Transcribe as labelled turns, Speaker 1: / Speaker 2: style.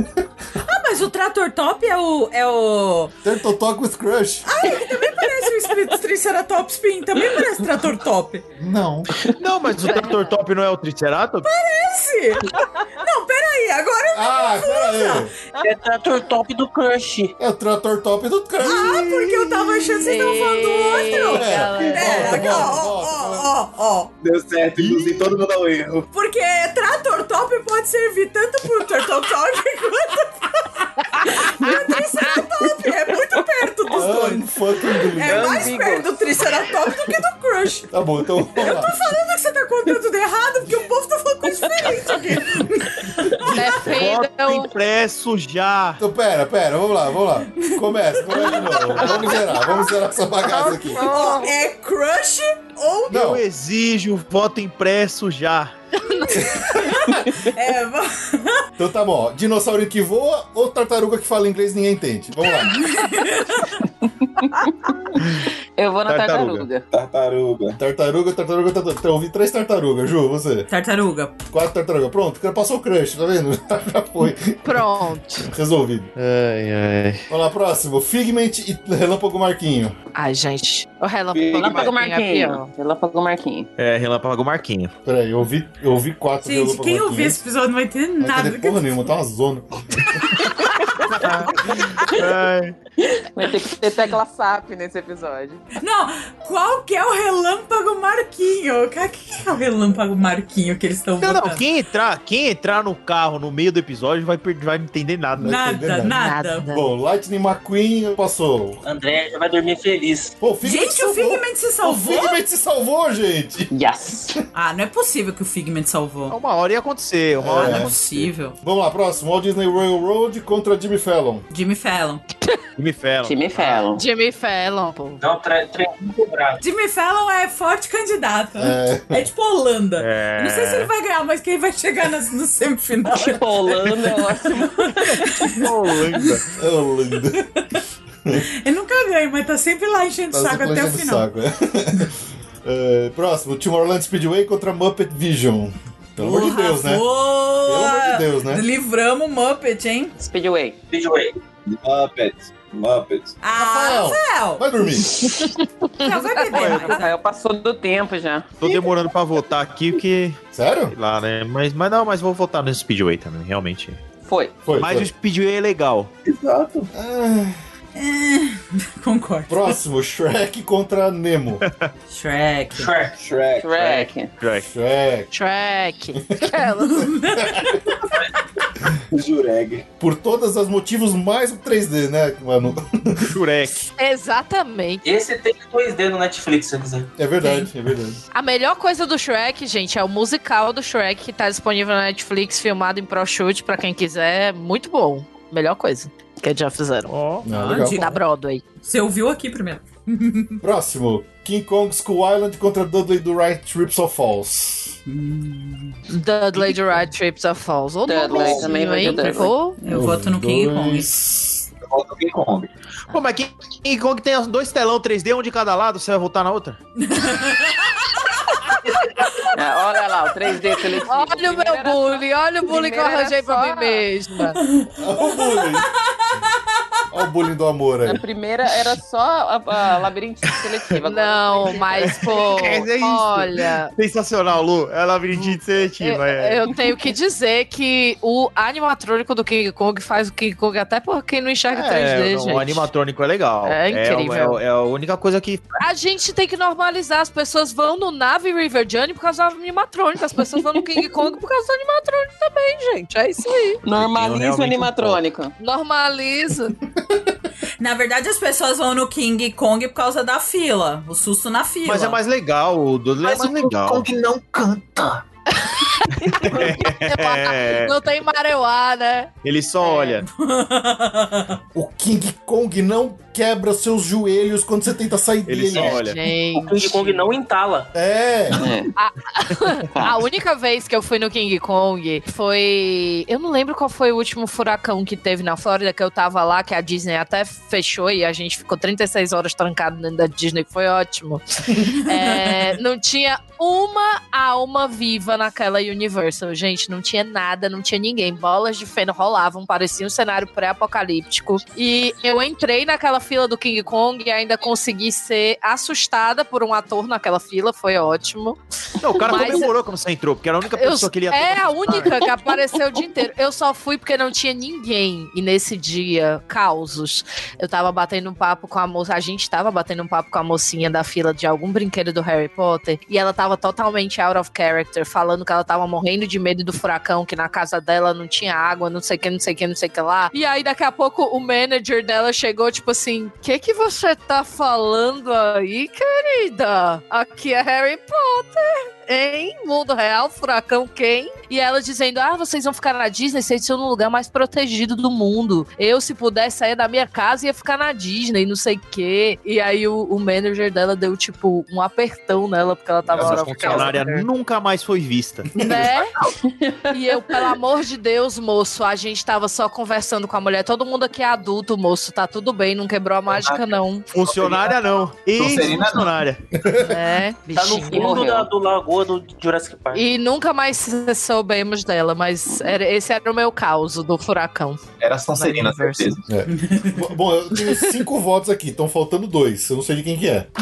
Speaker 1: Ah, mas o Trator Top é o. É o.
Speaker 2: Turtle Talk with Crush.
Speaker 1: Parece o espírito Triceratops Pin. Também parece Trator Top.
Speaker 2: Não.
Speaker 3: Não, mas o trator top não é o Triceratops?
Speaker 1: Sim. Não, peraí. Agora
Speaker 2: Ah, pera aí.
Speaker 4: É trator top do crush.
Speaker 2: É o Trator Top do Crush.
Speaker 1: Ah, porque eu tava achando que vocês estavam falando do outro.
Speaker 2: É.
Speaker 1: É,
Speaker 2: Volta,
Speaker 1: agora, ó,
Speaker 2: volta, volta.
Speaker 1: ó, ó, ó.
Speaker 5: Deu certo, inclusive todo mundo ao erro.
Speaker 1: Porque Trator Top pode servir tanto pro Turtle Talk quanto pro Triceratops. É muito perto dos dois.
Speaker 2: Unfucking
Speaker 1: É
Speaker 2: believable.
Speaker 1: mais perto do Triceratops do que do Crush.
Speaker 2: Tá bom, então vamos lá.
Speaker 1: Falando que você tá contando tudo errado, porque o povo tá falando coisa diferente aqui.
Speaker 3: Voto
Speaker 6: Defendam.
Speaker 3: impresso já.
Speaker 2: Então, pera, pera, vamos lá, vamos lá. Começa, começa de novo. Vamos zerar, vamos zerar essa bagaça aqui.
Speaker 1: Ó, é Crush ou
Speaker 2: Não,
Speaker 3: Eu exijo voto impresso já.
Speaker 1: é, va-
Speaker 2: então tá bom. ó. Dinossauro que voa ou tartaruga que fala inglês e ninguém entende? Vamos lá.
Speaker 7: Eu vou na
Speaker 3: Tartaruga.
Speaker 7: tartaruga.
Speaker 5: Tartaruga.
Speaker 2: Tartaruga, tartaruga, tartaruga. Então, eu ouvi três tartarugas, Ju, você.
Speaker 1: Tartaruga.
Speaker 2: Quatro tartarugas. Pronto, passou o crush, tá vendo? Já foi.
Speaker 6: Pronto.
Speaker 2: Resolvido.
Speaker 3: Ai, ai.
Speaker 2: Vamos lá, próximo. Figment e Relâmpago Marquinho.
Speaker 6: Ai, gente. O relâmpago,
Speaker 7: Relâmpago
Speaker 6: Marquinhos é
Speaker 7: Marquinho. Relâmpago Marquinho.
Speaker 3: É, Relâmpago Marquinho.
Speaker 2: Peraí, eu ouvi, eu ouvi quatro
Speaker 1: Gente,
Speaker 2: Relâmpago
Speaker 1: quem
Speaker 2: Marquinho.
Speaker 1: ouvir esse episódio não vai entender
Speaker 2: Não vai
Speaker 1: nada.
Speaker 2: entender porra nenhuma, tá uma zona.
Speaker 3: Ai.
Speaker 7: Vai ter que ter tecla SAP nesse episódio.
Speaker 1: Não, qual que é o relâmpago Marquinho? Cara, que que é o relâmpago Marquinho que eles estão
Speaker 3: Não,
Speaker 1: botando?
Speaker 3: não, quem entrar, quem entrar no carro no meio do episódio vai, per- vai não entender nada.
Speaker 2: entender
Speaker 1: Nada,
Speaker 2: nada.
Speaker 1: nada.
Speaker 2: Bom, Lightning McQueen passou.
Speaker 4: André já vai dormir feliz.
Speaker 2: Pô, o Figment
Speaker 1: Gente, o
Speaker 2: salvou.
Speaker 1: Figment se
Speaker 2: é O
Speaker 1: salvou?
Speaker 2: Figment se salvou, gente!
Speaker 7: Yes.
Speaker 1: Ah, não é possível que o Figment salvou.
Speaker 3: Uma hora ia acontecer, uma
Speaker 1: Ah,
Speaker 3: hora
Speaker 1: não
Speaker 3: ia
Speaker 1: é
Speaker 2: É.
Speaker 1: possível.
Speaker 2: Vamos lá, próximo. Walt Disney Railroad contra Jimmy Fallon.
Speaker 1: Jimmy Fallon.
Speaker 3: me
Speaker 4: Tá
Speaker 3: fela.
Speaker 7: Time
Speaker 4: Ah.
Speaker 7: Fallon.
Speaker 6: Jimmy Fallon, pô.
Speaker 4: Não, tra- trenzinho quebrado.
Speaker 1: Jimmy Fallon é forte candidato.
Speaker 2: É,
Speaker 1: É, tipo Holanda.
Speaker 3: É.
Speaker 1: Não sei se ele vai ganhar, mas quem vai chegar nas- no semifinal.
Speaker 7: Tipo Holanda, eu acho.
Speaker 2: Tipo,
Speaker 3: Holanda.
Speaker 2: é lindo.
Speaker 1: Ele nunca ganha, mas tá sempre lá enchendo o saco até o final.
Speaker 2: é. É, próximo, Tomorrowland Speedway contra Muppet Vision. Pelo amor de
Speaker 1: Porra,
Speaker 2: Deus, né? Pelo
Speaker 1: boa!
Speaker 2: amor de Deus, né?
Speaker 1: Livramos o Muppet, hein?
Speaker 7: Speedway.
Speaker 4: Speedway.
Speaker 5: Muppets. Muppets.
Speaker 1: Ah, Rafael!
Speaker 2: Vai dormir.
Speaker 1: Rafael vai beber.
Speaker 7: Israel passou do tempo já.
Speaker 3: Tô demorando pra votar aqui, porque.
Speaker 2: Sério?
Speaker 3: Sei lá, né? Mas, mas não, mas vou votar no Speedway também, realmente.
Speaker 7: Foi.
Speaker 2: Foi.
Speaker 3: Mas
Speaker 2: foi.
Speaker 3: o Speedway é legal.
Speaker 5: Exato.
Speaker 2: Ah,
Speaker 1: Concordo.
Speaker 2: próximo, Shrek contra Nemo.
Speaker 1: Shrek.
Speaker 4: Shrek.
Speaker 5: Shrek.
Speaker 7: Shrek.
Speaker 3: Shrek.
Speaker 2: Shrek.
Speaker 6: Shrek. Aquela.
Speaker 5: Jureg.
Speaker 2: Por todos os motivos, mais o 3D, né, mano?
Speaker 3: Shurek.
Speaker 6: Exatamente.
Speaker 4: Esse tem 2D no Netflix, se você quiser.
Speaker 2: É verdade, é verdade.
Speaker 6: A melhor coisa do Shrek, gente, é o musical do Shrek que tá disponível na Netflix, filmado em ProShoot pra quem quiser. É Muito bom. Melhor coisa que eles já fizeram.
Speaker 3: Ó.
Speaker 7: Ah,
Speaker 1: Ah,
Speaker 2: Não, legal.
Speaker 6: Da Broadway.
Speaker 1: Você ouviu aqui primeiro.
Speaker 2: Próximo. King Kong School Island contra Dudley do Right Trips of Falls.
Speaker 6: Dudley the Right Trips of Falls. Ô,
Speaker 7: Dudley
Speaker 6: nomezinho,
Speaker 7: também vai de
Speaker 6: hein?
Speaker 7: Dudley.
Speaker 6: Ô,
Speaker 1: Eu voto no King Kong.
Speaker 2: Kong.
Speaker 5: Eu volto ao King Kong.
Speaker 3: Pô, mas King King Kong tem os dois telão 3D, um de cada lado, você vai voltar na outra?
Speaker 7: Ah, olha lá, o 3D seletivo.
Speaker 6: Olha o meu
Speaker 7: Primeiro era-
Speaker 6: bullying, olha o bullying que eu
Speaker 7: Primeiro era
Speaker 6: arranjei pra
Speaker 7: só-
Speaker 6: mim
Speaker 7: né?
Speaker 6: mesma.
Speaker 2: Olha o bullying. Olha o bullying do amor aí.
Speaker 7: Na primeira era só a, a labirintite seletiva. Agora
Speaker 6: Não,
Speaker 7: o 3D
Speaker 6: mas, pô,
Speaker 3: É isso.
Speaker 6: olha.
Speaker 3: Sensacional, Lu. É
Speaker 7: Hum.
Speaker 3: labirintite seletiva, é.
Speaker 6: Eu tenho que dizer que o animatrônico do King Kong faz o King Kong até por quem não enxerga 3D,
Speaker 3: É, não,
Speaker 6: gente.
Speaker 3: O animatrônico é legal.
Speaker 6: É incrível.
Speaker 3: É, é a única coisa que.
Speaker 6: A gente tem que normalizar. As pessoas vão no Nave River Journey por causa do animatrônico. As pessoas vão no King Kong por causa do animatrônico também, gente. É isso aí.
Speaker 3: Eu
Speaker 7: Normaliza o
Speaker 3: realmente
Speaker 7: animatrônico.
Speaker 6: Normaliza.
Speaker 1: Na verdade, as pessoas vão no King Kong por causa da fila. O susto na fila.
Speaker 3: Mas é mais legal, o Dudley é mais legal.
Speaker 4: não canta.
Speaker 3: É,
Speaker 6: Não tem mareuá, né?
Speaker 3: ele só olha.
Speaker 2: O King Kong não quebra seus joelhos quando você tenta sair
Speaker 3: Ele
Speaker 2: dele.
Speaker 3: só olha.
Speaker 4: O
Speaker 6: Gente.
Speaker 4: King Kong não entala.
Speaker 2: É.
Speaker 6: A única vez que eu fui no King Kong foi. Eu não lembro qual foi o último furacão que teve na Flórida, que eu tava lá, que a Disney até fechou e a gente ficou 36 horas trancado dentro da Disney. Foi ótimo. É, não tinha uma alma viva naquela Universal, gente. Não tinha nada, não tinha ninguém. Bolas de feno rolavam, parecia um cenário pré-apocalíptico. E eu entrei naquela fila do King Kong e ainda consegui ser assustada por um ator naquela fila. Foi ótimo.
Speaker 3: Não, o cara um
Speaker 6: Mas-
Speaker 3: comemorou quando você entrou, porque era a única
Speaker 6: Eu-
Speaker 3: pessoa que ele ia
Speaker 6: É a única que apareceu o dia inteiro. Eu só fui porque não tinha ninguém. E nesse dia, causos. Eu tava batendo um papo com a moça. A gente tava batendo um papo com a mocinha da fila de algum brinquedo do Harry Potter. E ela tava totalmente out of character, falando que ela tava morrendo de medo do furacão, que na casa dela não tinha água, não sei o que, não sei o que, não sei o que lá. E aí, daqui a pouco, o manager dela chegou, tipo assim: Que que você tá falando aí, querida? Aqui é Harry em mundo real, furacão quem? E ela dizendo: Ah, vocês vão ficar na Disney, vocês estão no lugar mais protegido do mundo. Eu, se pudesse sair da minha casa, ia ficar na Disney, não sei o quê. E aí o, o manager dela deu, tipo, um apertão nela, porque ela tava out
Speaker 3: Essa
Speaker 6: of
Speaker 3: funcionária
Speaker 6: character,
Speaker 3: nunca mais foi vista.
Speaker 6: assim, né? E eu, pelo amor de Deus, moço, a gente tava só conversando com a mulher. Todo mundo aqui é adulto, moço, tá tudo bem, não quebrou a mágica, não.
Speaker 3: Funcionária não. Ex-funcionária.
Speaker 6: Né?
Speaker 4: Tá no
Speaker 6: bichinho?
Speaker 4: fundo
Speaker 7: morreu.
Speaker 4: da, do lagoa do Jurassic Park.
Speaker 6: E nunca mais soubemos dela, mas era- esse era o meu caos do furacão.
Speaker 5: Era Sonserina, certeza.
Speaker 2: Bo- Bom, eu tenho cinco votos aqui, estão faltando dois. Eu não sei de quem que é.